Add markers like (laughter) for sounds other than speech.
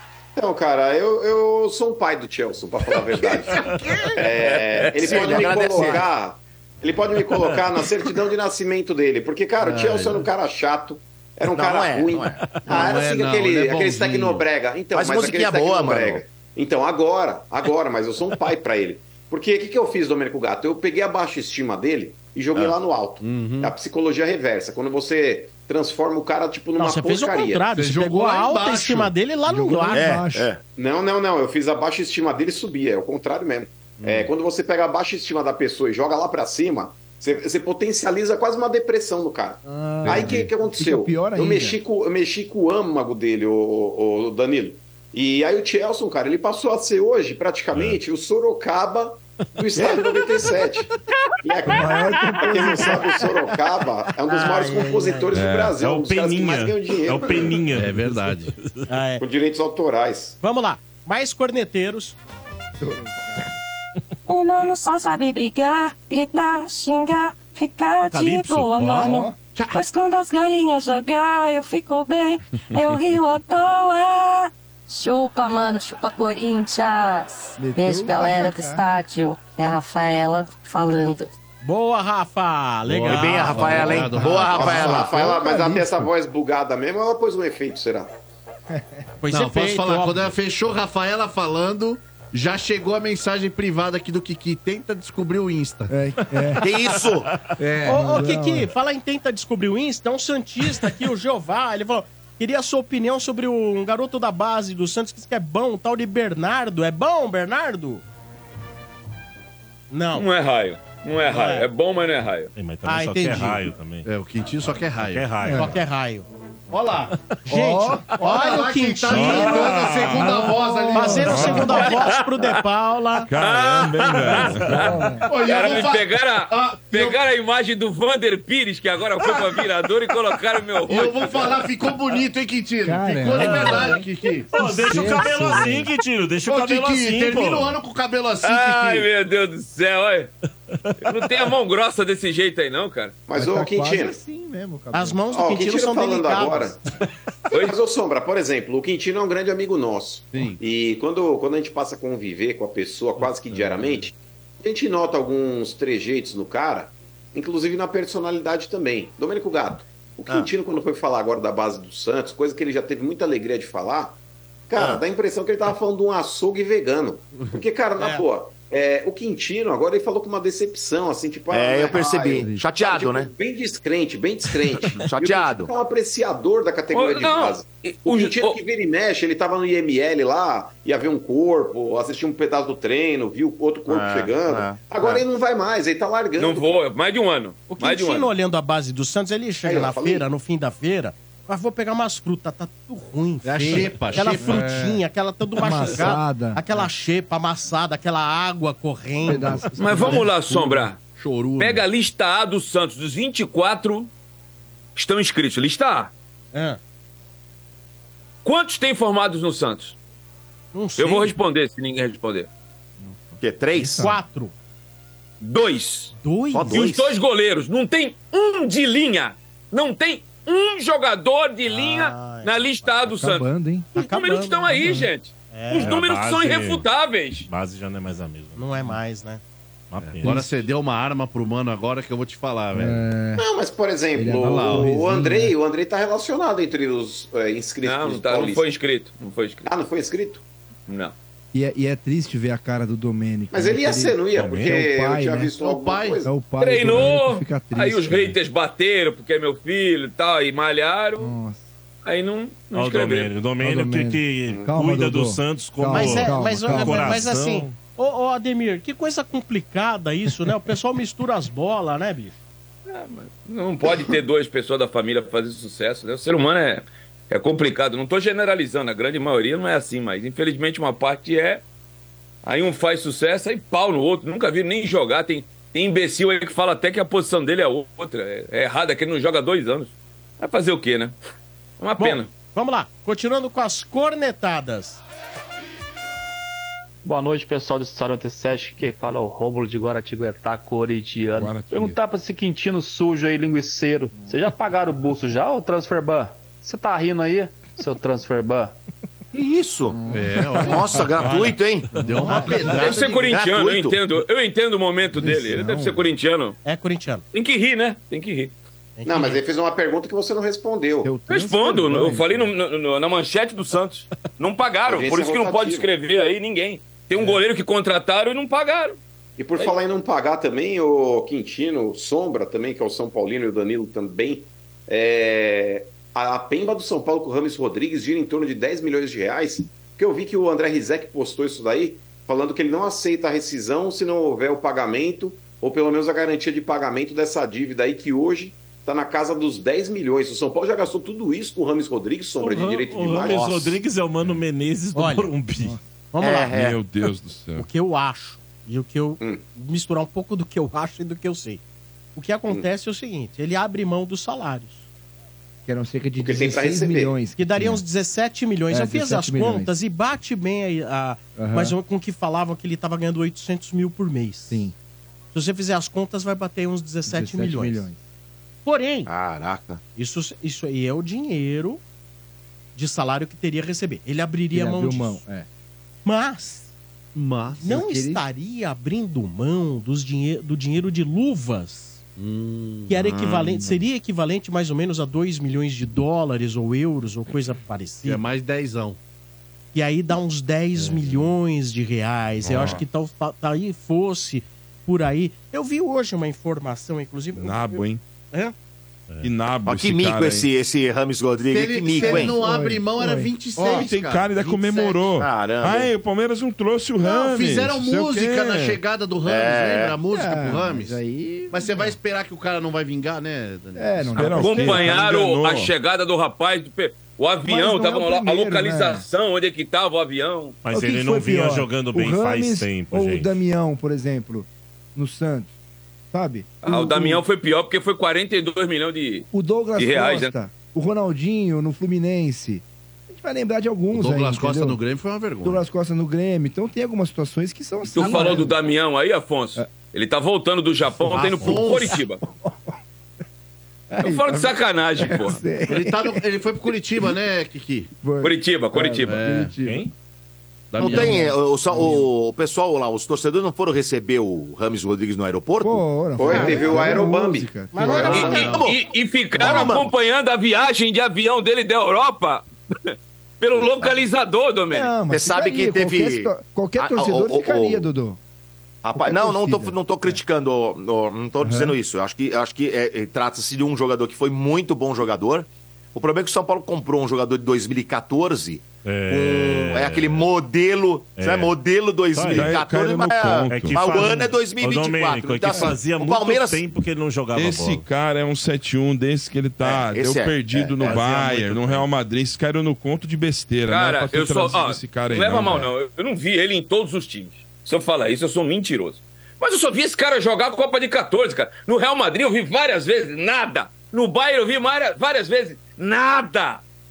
Então, cara, eu, eu sou o pai do Chelsea, pra falar a verdade. É, ele Sim, pode me agradecer. colocar. Ele pode me colocar na certidão de nascimento dele. Porque, cara, o Ai, Chelsea era um cara chato. Era Ah, é. Não, um cara não é, ruim. não é. Ah, Não era é, assim, não, aquele, ele é aqueles bonzinho. tecnobrega. Então, Mas mas, musiquinha aqueles boa, tecnobrega. mano. Então, agora, agora, mas eu sou um pai pra ele. Porque o que, que eu fiz, Domênico Gato? Eu peguei a baixa estima dele e joguei Ah. lá no alto. Uhum. É a psicologia reversa. Quando você transforma o cara, tipo, numa Não, você fez porcaria. É, o contrário. Você, pegou a alta em cima dele lá no lado. É, Não, não, não. Eu fiz a baixa estima dele subir. É o contrário mesmo. Hum. É, quando você pega a baixa estima da pessoa e joga lá pra cima, você, você potencializa quase uma depressão no cara. Aí o que, que aconteceu? Ah, Fica pior Eu, ainda. mexi com, eu mexi com o âmago dele, o, o- o Danilo. E aí o Tielson, cara, ele passou a ser hoje, É. praticamente, o Sorocaba do (laughs) Estado 97. E é, pra quem não sabe, o Sorocaba é um dos maiores compositores do Brasil. É um o dos caras que mais Peninha. ganham dinheiro. É o Peninha. É verdade. Com direitos autorais. Ah, é. Vamos lá. Mais corneteiros. Humano só sabe brigar, gritar, xingar, ficar de Calypso. boa, Ó. mano. Mas quando as galinhas jogar, eu fico bem, eu rio à toa. Chupa, mano, chupa Corinthians. Meteu Beijo, o galera do kkk. estádio. É a Rafaela falando. Boa, Rafa. Ah, Legal. Foi bem a Rafaela, hein? Obrigado, Boa, Rafa. Rafaela. Nossa, Rafaela, mas ela tem essa voz bugada mesmo ou ela pôs um efeito, será? Pois não, é posso feito, falar, óbvio. quando ela fechou Rafaela falando, já chegou a mensagem privada aqui do Kiki. Tenta descobrir o Insta. É, Que isso? É. Ô, ô, Não, Kiki, fala em tenta descobrir o Insta, um Santista aqui, o Jeová, ele falou. Queria a sua opinião sobre o- um garoto da base do Santos que diz que é bom, um tal de Bernardo. É bom, Bernardo? Não. Não é raio. Não é Não raio. é. É, bom, mas não é raio. mas tá- também Ah, só quer entendi. raio também. É, o Quintinho só quer raio. Quer raio. Só que é raio. Olha lá. Ó, Gente, olha o quem Quintinho. tá tentando a segunda voz ali. Fazendo a segunda voz pro De Paula. Caramba, hein, velho? Olha, eu vou Cara, Ah! me fa- Ah, pegaram, a, pegaram a imagem do Vander Pires, que agora é foi pra virador, e colocaram meu rosto. Eu vou falar, ficou bonito, hein, Quintino? Ficou é. de verdade, Kiki. Pô, deixa o cabelo assim, Quintino. Deixa o Ô, cabelo Kiki, assim, termina pô. o ano com o cabelo assim, Ai, Kiki. meu Deus do céu, olha. Eu não tenho a mão grossa desse jeito aí, não, cara. Mas, ô, Quintino. As mãos do Ó, o Quintino, são falando delicadas. agora. Mas, ô Sombra, por exemplo, o Quintino é um grande amigo nosso. E quando, quando a gente passa a conviver com a pessoa quase É. que diariamente, a gente nota alguns trejeitos no cara, inclusive na personalidade também. Domênico Gato, o Ah. Quintino, quando foi falar agora da base do Santos, coisa que ele já teve muita alegria de falar, cara, Ah. dá a impressão que ele tava falando de um açougue vegano. Porque, cara, na É. boa. é, o Quintino agora ele falou com uma decepção, assim, tipo. É, ah, eu percebi. ah, Chateado, tipo, né? Bem descrente, (laughs) bem descrente. Chateado. E o Quintino é um apreciador da categoria Ô, de não, base. e- O o- Quintino o- que vira e mexe, ele tava no IML lá, ia ver um corpo, assistiu um pedaço do treino, viu outro corpo É, chegando. é, Agora é. ele não vai mais, ele tá largando. Não vou, mais de um ano. O mais de um Quintino ano. olhando a base do Santos, ele chega Aí, ó, na falei. feira, no fim da feira, mas vou pegar umas frutas, tá tudo ruim. É a feia. xepa, Aquela xepa. É. frutinha, aquela toda machucada. Amassada. Aquela xepa amassada, aquela água correndo. Mas vamos lá, Sombra. Pega a lista A do Santos, dos 24 que estão inscritos. Lista A. É. Quantos tem formados no Santos? Não Eu vou responder, se ninguém responder. O quê? Três? Quatro. Dois. Dois? Só E dois? os dois goleiros. Não tem um de linha. Não tem um jogador de linha na lista A do Santos. Acabando, hein? Os números estão aí, gente. É, Os números a são base- irrefutáveis. É. Base já não é mais a mesma. Não é mais, né? Uma pena. Agora você deu uma arma pro mano agora que eu vou te falar, É. velho. Não, mas por exemplo, Olha lá, o o, vizinho, Andrei, né? o Andrei tá relacionado entre os é, inscritos. Não, dos não, tá, não paulistas. foi inscrito. Não foi inscrito. Ah, não foi inscrito? Não. E é, e é triste ver a cara do Domênico. Mas né? ele ia ser, não ia? Domênico Porque é o eu pai, tinha né? É visto o alguma pai. coisa. É o pai. Treinou, Domênico fica triste, aí os né? cara. haters bateram porque é meu filho e tal, e malharam. Aí não, não Olha o Domênio. escreveram. O Domênio que, que Calma, cuida Dodô. do Santos como mas, é, calma, mas, calma, mas- coração. mas assim, ô, ô, Ademir, que coisa complicada isso, né? O pessoal mistura as bolas, né, bicho? Não pode ter duas pessoas da família pra fazer sucesso, né? O ser humano é, é complicado. Não tô generalizando, a grande maioria não é assim, mas infelizmente uma parte é. Aí um faz sucesso, aí pau no outro. Nunca vi nem jogar. Tem, tem imbecil aí que fala até que a posição dele é outra. É, é errada, que ele não joga há dois anos. Vai fazer o quê, né? É uma pena. Vamos lá, continuando com as cornetadas. Boa noite, pessoal do Estádio 87, que fala é o Rômulo de Guaratiguetá, corintiano. Perguntar pra esse Quintino sujo aí, linguiceiro, vocês já pagaram o bolso já, ô Transferban? Você tá rindo aí, seu Transferban? Que isso? É, Nossa, gratuito, hein? É, Deu uma pedrada. Deve ser de corintiano, eu gratuito. entendo. Eu entendo o momento dele. Ele deve ser corintiano. É corintiano. Tem que rir, né? Tem que rir. Não, mas ele fez uma pergunta que você não respondeu. Respondo, eu falei no- no- no- na manchete do Santos. Não pagaram, Agência por isso que não pode rotativa. escrever aí ninguém. Tem um É. goleiro que contrataram e não pagaram. E É por falar em não pagar também, o Quintino, o Sombra também, que é o São Paulino e o Danilo também, é, a a pemba do São Paulo com o Rames Rodrigues gira em torno de 10 milhões de reais, porque eu vi que o André Rizek postou isso daí, falando que ele não aceita a rescisão se não houver o pagamento, ou pelo menos a garantia de pagamento dessa dívida aí, que hoje está na casa dos 10 milhões. O São Paulo já gastou tudo isso com o Rames Rodrigues, Sombra, de direito de Uhum, O imagem. Rames Rodrigues é o Mano Menezes do Morumbi. Vamos lá. É, É, Meu Deus do céu. O que eu acho. E o que eu. Misturar um pouco do que eu acho e do que eu sei. O que acontece é o seguinte: ele abre mão dos salários. Que eram cerca tem de pra 16 receber. milhões. Que daria uns 17 milhões. É, Já fiz as 17 milhões. contas e bate bem aí a, Aham. mas com o que falavam que ele estava ganhando 800 mil por mês. Sim. Se você fizer as contas, vai bater uns 17, milhões. Porém, Caraca. Isso, isso aí é o dinheiro de salário que teria a receber. Ele abriria Ele mão abriu disso. mão, é. Mas, Mas não aquele- estaria abrindo mão dos dinhe... do dinheiro de luvas, que era equivalente, seria equivalente mais ou menos a 2 milhões de dólares ou euros ou coisa parecida. É mais dezão. É. E aí dá uns 10 milhões de reais. Eu Ah. acho que tal, ta- ta- aí fosse por aí. Eu vi hoje uma informação, inclusive. Nabo, hein? É? Que nabo Ó, que esse mico cara, esse, hein? esse Rames Rodrigues, Se ele- que se mico, ele hein? não abre mão, era Oi. 26, Ó, tem cara. cara ainda 27. comemorou. Caramba. Ai, o Palmeiras não trouxe o Não, Rames. fizeram não sei o música quê. na chegada do Rames, É. lembra? A música É, pro Rames. mas Aí... Mas você vai esperar que o cara não vai vingar, né, Daniel? É, não dá Acompanharam a chegada do rapaz, do pe- o avião, Mas não é tava o lá, a primeiro, localização, onde é que tava o avião. O que que foi pior? o Rames ou O Damião, por exemplo, no Santos, sabe? Ah, o Damião foi pior porque foi 42 milhões de, O Douglas de reais, Costa, né? o Ronaldinho no Fluminense. A gente vai lembrar de alguns O Douglas aí, Costa entendeu? no Grêmio foi uma vergonha. Douglas Costa no Grêmio. Então tem algumas situações que são assim. Tu falou é. né? do Damião aí, Afonso? Ele tá voltando do Japão, tá indo pro É. Afonso. (laughs) Coritiba. Eu falo tá. de sacanagem, É, porra. Ele, tá no- ele foi pro Curitiba, né, Kiki? Curitiba, Curitiba. É. Hein? Não tem, é, o, só- o- o pessoal lá, os torcedores não foram receber o Rames Rodrigues no aeroporto? Foi, teve o Aerobambi. Mas não era E- música, e- não. e, e ficaram Não, mano. acompanhando a viagem de avião dele da (laughs) Europa pelo localizador, Domênico. Não, mas Você sabe ficaria, que teve- Qualquer, situa- qualquer Ah, torcedor o- oh, o- o- ficaria, Dudu. Rapaz, não, não tô, não tô criticando, ó, ó, não tô dizendo isso. Eu acho que, eu acho que é, é, trata-se de um jogador que foi muito bom jogador. O problema é que o São Paulo comprou um jogador de 2014. É, é aquele modelo, É. sabe, modelo Cai- 2014, cai no mas, ponto. mas que o faz- ano é Ô, 2024. Domênico, é que então, assim, fazia o muito Palmeiras tempo que ele não jogava Esse bola. cara é um 7-1 desse que ele tá. É, esse deu é. perdido É, no fazia Bayern, muito no Real Madrid. Esse cara no conto de besteira. não era Cara, né? pra ter eu só. trazido Ó, esse cara aí, não leva não, mal, velho. não. Eu, eu não vi ele em todos os times. Se eu falar isso, eu sou mentiroso. Mas eu só vi esse cara jogar a Copa de 14, cara. No Real Madrid eu vi várias vezes, nada. No Bayern eu vi várias, várias vezes, nada.